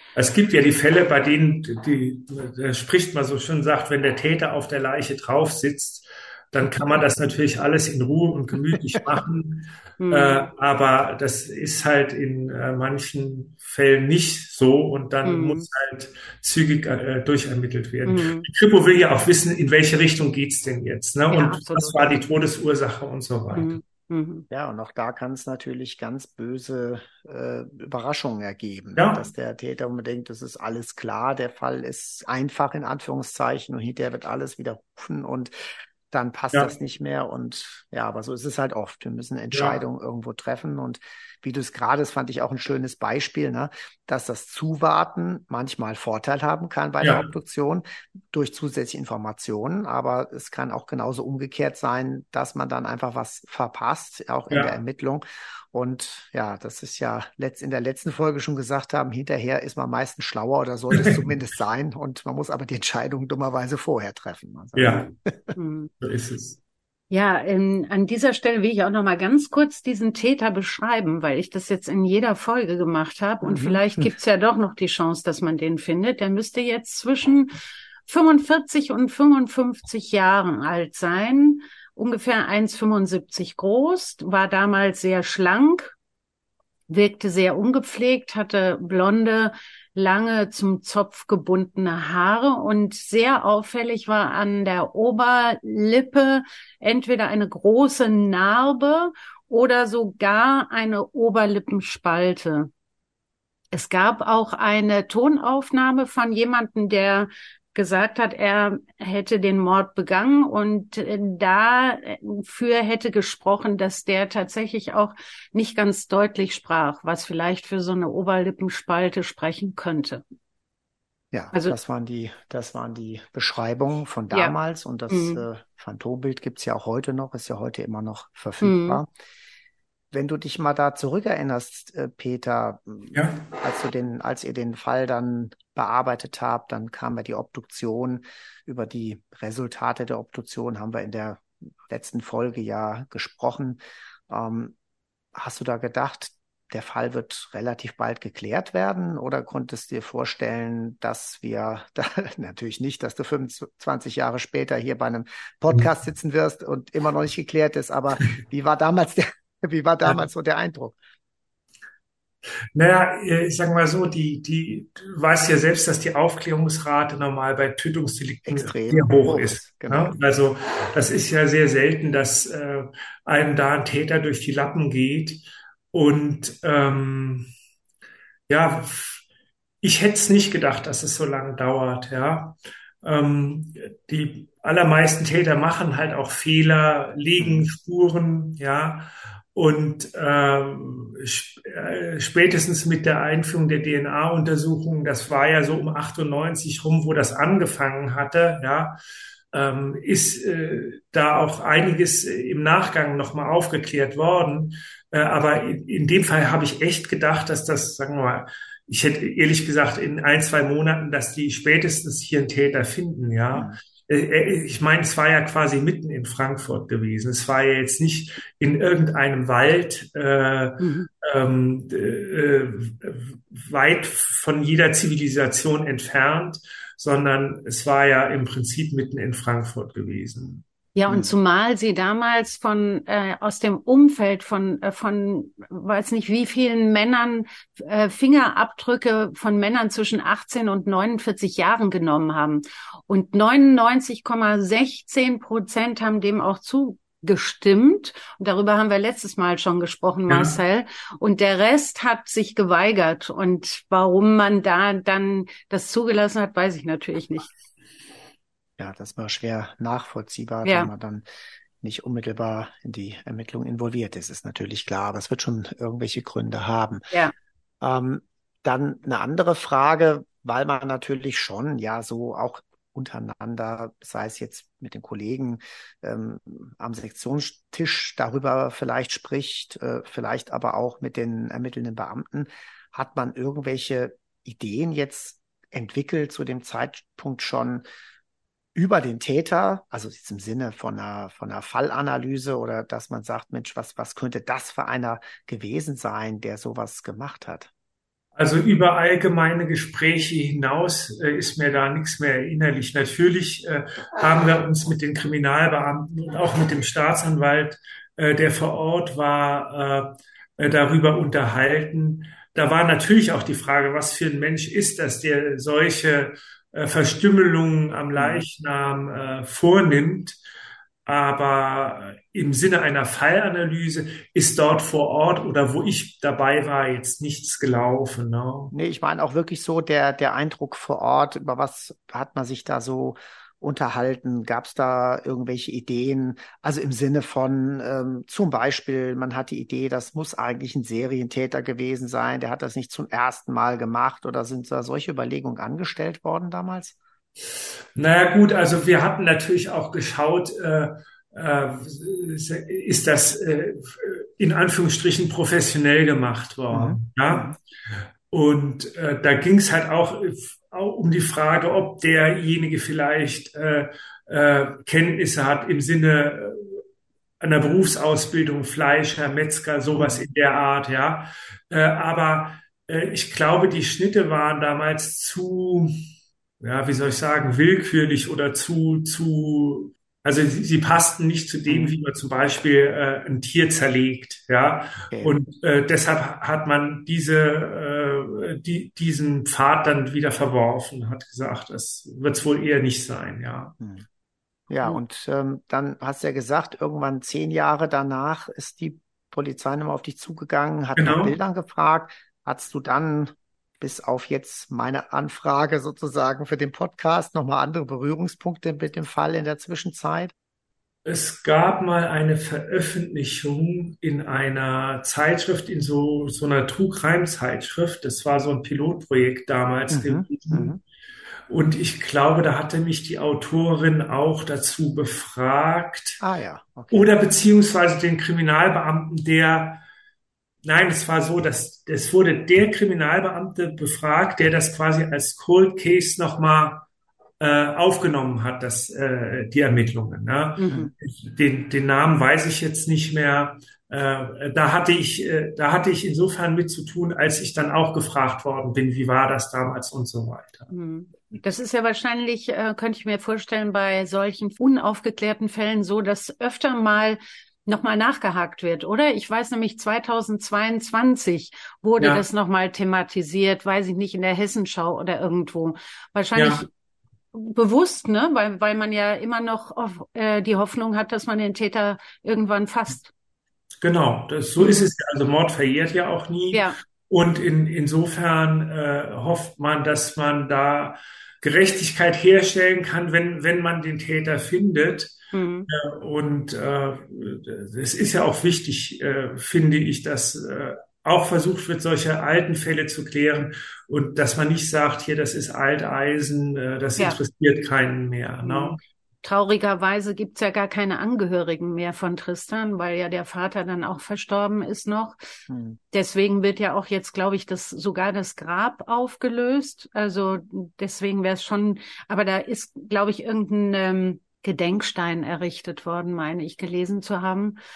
Es gibt ja die Fälle, bei denen, die, da spricht man so schön sagt, wenn der Täter auf der Leiche drauf sitzt, dann kann man das natürlich alles in Ruhe und gemütlich machen. Mhm. Äh, aber das ist halt in äh, manchen Fällen nicht so und dann mhm. muss halt zügig äh, durchermittelt werden. Mhm. Die Kripo will ja auch wissen, in welche Richtung geht's denn jetzt, ne? Ja, und absolut. was war die Todesursache und so weiter. Ja, und auch da kann es natürlich ganz böse äh, Überraschungen ergeben, ja. dass der Täter unbedingt, das ist alles klar, der Fall ist einfach in Anführungszeichen und hinterher wird alles widerrufen und dann passt ja. das nicht mehr. Und ja, aber so ist es halt oft. Wir müssen Entscheidungen ja. irgendwo treffen. Und wie du es gerade, das fand ich auch ein schönes Beispiel, ne, dass das Zuwarten manchmal Vorteil haben kann bei ja. der Obduktion durch zusätzliche Informationen. Aber es kann auch genauso umgekehrt sein, dass man dann einfach was verpasst, auch in der Ermittlung. Und ja, das ist ja letzt, in der letzten Folge schon gesagt haben, hinterher ist man meistens schlauer oder sollte es zumindest sein. Und man muss aber die Entscheidung dummerweise vorher treffen. Also, ja, hm. so ist es. Ja, in, an dieser Stelle will ich auch noch mal ganz kurz diesen Täter beschreiben, weil ich das jetzt in jeder Folge gemacht habe und mhm. vielleicht gibt's ja doch noch die Chance, dass man den findet. Der müsste jetzt zwischen 45 und 55 Jahren alt sein, ungefähr 1,75 groß, war damals sehr schlank, wirkte sehr ungepflegt, hatte blonde, lange zum Zopf gebundene Haare und sehr auffällig war an der Oberlippe entweder eine große Narbe oder sogar eine Oberlippenspalte. Es gab auch eine Tonaufnahme von jemandem, der gesagt hat, er hätte den Mord begangen und äh, dafür hätte gesprochen, dass der tatsächlich auch nicht ganz deutlich sprach, was vielleicht für so eine Oberlippenspalte sprechen könnte. Ja, also, das waren die, das waren die Beschreibungen von damals ja. und das mhm. äh, Phantombild gibt's ja auch heute noch, ist ja heute immer noch verfügbar. Mhm. Wenn du dich mal da zurückerinnerst, äh, Peter, ja. als du den, als ihr den Fall dann bearbeitet habt, dann kam ja die Obduktion. Über die Resultate der Obduktion haben wir in der letzten Folge ja gesprochen. Ähm, hast du da gedacht, der Fall wird relativ bald geklärt werden oder konntest du dir vorstellen, dass wir, da, natürlich nicht, dass du 25 Jahre später hier bei einem Podcast sitzen wirst und immer noch nicht geklärt ist, aber wie war damals der, wie war damals so der Eindruck? Naja, ich sag mal so, die, die, du weißt ja selbst, dass die Aufklärungsrate normal bei Tötungsdelikten Extrem sehr hoch, hoch ist. Genau. Ne? Also das ist ja sehr selten, dass äh, einem da ein Täter durch die Lappen geht. Und ähm, ja, ich hätte es nicht gedacht, dass es so lange dauert, ja. Ähm, die allermeisten Täter machen halt auch Fehler, legen mhm. Spuren, ja. Und ähm, äh, spätestens mit der Einführung der DNA-Untersuchung, das war ja so um 98 rum, wo das angefangen hatte, ja, ähm, ist äh, da auch einiges im Nachgang nochmal aufgeklärt worden. Äh, aber in, in, dem Fall habe ich echt gedacht, dass das, sagen wir mal, ich hätte ehrlich gesagt in ein, zwei Monaten, dass die spätestens hier einen Täter finden, ja. Äh, äh, ich meine, es war ja quasi mitten in Frankfurt gewesen. Es war ja jetzt nicht in irgendeinem Wald äh, mhm. ähm, äh, weit von jeder Zivilisation entfernt, sondern es war ja im Prinzip mitten in Frankfurt gewesen. Ja, und hm. zumal sie damals von äh, aus dem Umfeld von äh, von weiß nicht wie vielen Männern äh, Fingerabdrücke von Männern zwischen 18 und 49 Jahren genommen haben und 99,16 Prozent haben dem auch zugestimmt. Und darüber haben wir letztes Mal schon gesprochen, Marcel. Ja. Und der Rest hat sich geweigert. Und warum man da dann das zugelassen hat, weiß ich natürlich nicht ja, das war schwer nachvollziehbar, ja. wenn man dann nicht unmittelbar in die Ermittlung involviert ist, ist natürlich klar, aber es wird schon irgendwelche Gründe haben. Ja. Ähm, dann eine andere Frage, weil man natürlich schon ja so auch untereinander, sei es jetzt mit den Kollegen ähm, am Sektionstisch darüber vielleicht spricht, äh, vielleicht aber auch mit den ermittelnden Beamten. Hat man irgendwelche Ideen jetzt entwickelt zu dem Zeitpunkt schon, über den Täter, also jetzt im Sinne von einer, von einer Fallanalyse oder dass man sagt, Mensch, was, was könnte das für einer gewesen sein, der sowas gemacht hat? Also über allgemeine Gespräche hinaus äh, ist mir da nichts mehr erinnerlich. Natürlich äh, haben wir uns mit den Kriminalbeamten und auch mit dem Staatsanwalt, äh, der vor Ort war, äh, äh, darüber unterhalten. Da war natürlich auch die Frage, was für ein Mensch ist das, der solche äh, Verstümmelungen am mhm. Leichnam äh, vornimmt. Aber im Sinne einer Fallanalyse ist dort vor Ort oder wo ich dabei war jetzt nichts gelaufen. Ne? Nee, ich meine auch wirklich so der, der Eindruck vor Ort, über was hat man sich da so unterhalten? Gab es da irgendwelche Ideen? Also im Sinne von ähm, zum Beispiel, man hat die Idee, das muss eigentlich ein Serientäter gewesen sein, der hat das nicht zum ersten Mal gemacht oder sind da solche Überlegungen angestellt worden damals? Naja gut, also wir hatten natürlich auch geschaut, äh, äh, ist das äh, in Anführungsstrichen professionell gemacht worden. Mhm. Ja? Und äh, da ging es halt auch um die Frage, ob derjenige vielleicht äh, äh, Kenntnisse hat im Sinne äh, einer Berufsausbildung, Fleischer, Metzger, sowas in der Art, ja. Äh, aber äh, ich glaube, die Schnitte waren damals zu, ja, wie soll ich sagen, willkürlich oder zu, zu also sie, sie passten nicht zu dem, mhm. wie man zum Beispiel äh, ein Tier zerlegt, ja. Okay. Und äh, deshalb hat man diese, äh, die, diesen Pfad dann wieder verworfen, hat gesagt, das wird es wohl eher nicht sein, ja. Mhm. Ja, und ähm, dann hast du ja gesagt, irgendwann zehn Jahre danach ist die Polizei nochmal auf dich zugegangen, hat genau. nach Bildern gefragt. Hast du dann bis auf jetzt meine Anfrage sozusagen für den Podcast nochmal andere Berührungspunkte mit dem Fall in der Zwischenzeit? Es gab mal eine Veröffentlichung in einer Zeitschrift, in so, so einer True Crime Zeitschrift. Das war so ein Pilotprojekt damals mhm, gewesen. Mhm. Und ich glaube, da hatte mich die Autorin auch dazu befragt. Ah ja. Okay. Oder beziehungsweise den Kriminalbeamten, der Nein, es war so, dass es wurde der Kriminalbeamte befragt, der das quasi als Cold Case nochmal äh, aufgenommen hat, das, äh, die Ermittlungen. Ne? Mhm. Den, den Namen weiß ich jetzt nicht mehr. Äh, da hatte ich, äh, da hatte ich insofern mit zu tun, als ich dann auch gefragt worden bin, wie war das damals und so weiter. Mhm. Das ist ja wahrscheinlich, äh, könnte ich mir vorstellen, bei solchen unaufgeklärten Fällen so, dass öfter mal nochmal nachgehakt wird, oder? Ich weiß nämlich, 2022 wurde ja. das nochmal thematisiert, weiß ich nicht, in der Hessenschau oder irgendwo. Wahrscheinlich ja. Bewusst, ne? Weil, weil man ja immer noch auf, äh, die Hoffnung hat, dass man den Täter irgendwann fasst. Genau, das, so ist es. Also Mord verjährt ja auch nie. Ja. Und in, insofern äh, hofft man, dass man da Gerechtigkeit herstellen kann, wenn, wenn man den Täter findet. Mhm. Und äh, es ist ja auch wichtig, äh, finde ich, dass äh, auch versucht wird, solche alten Fälle zu klären und dass man nicht sagt, hier, das ist Alteisen, äh, das ja. interessiert keinen mehr. Ne? Mhm. Traurigerweise gibt's ja gar keine Angehörigen mehr von Tristan, weil ja der Vater dann auch verstorben ist noch. Hm. Deswegen wird ja auch jetzt, glaube ich, das sogar das Grab aufgelöst. Also deswegen wäre es schon, aber da ist, glaube ich, irgendein ähm, Gedenkstein errichtet worden, meine ich gelesen zu haben.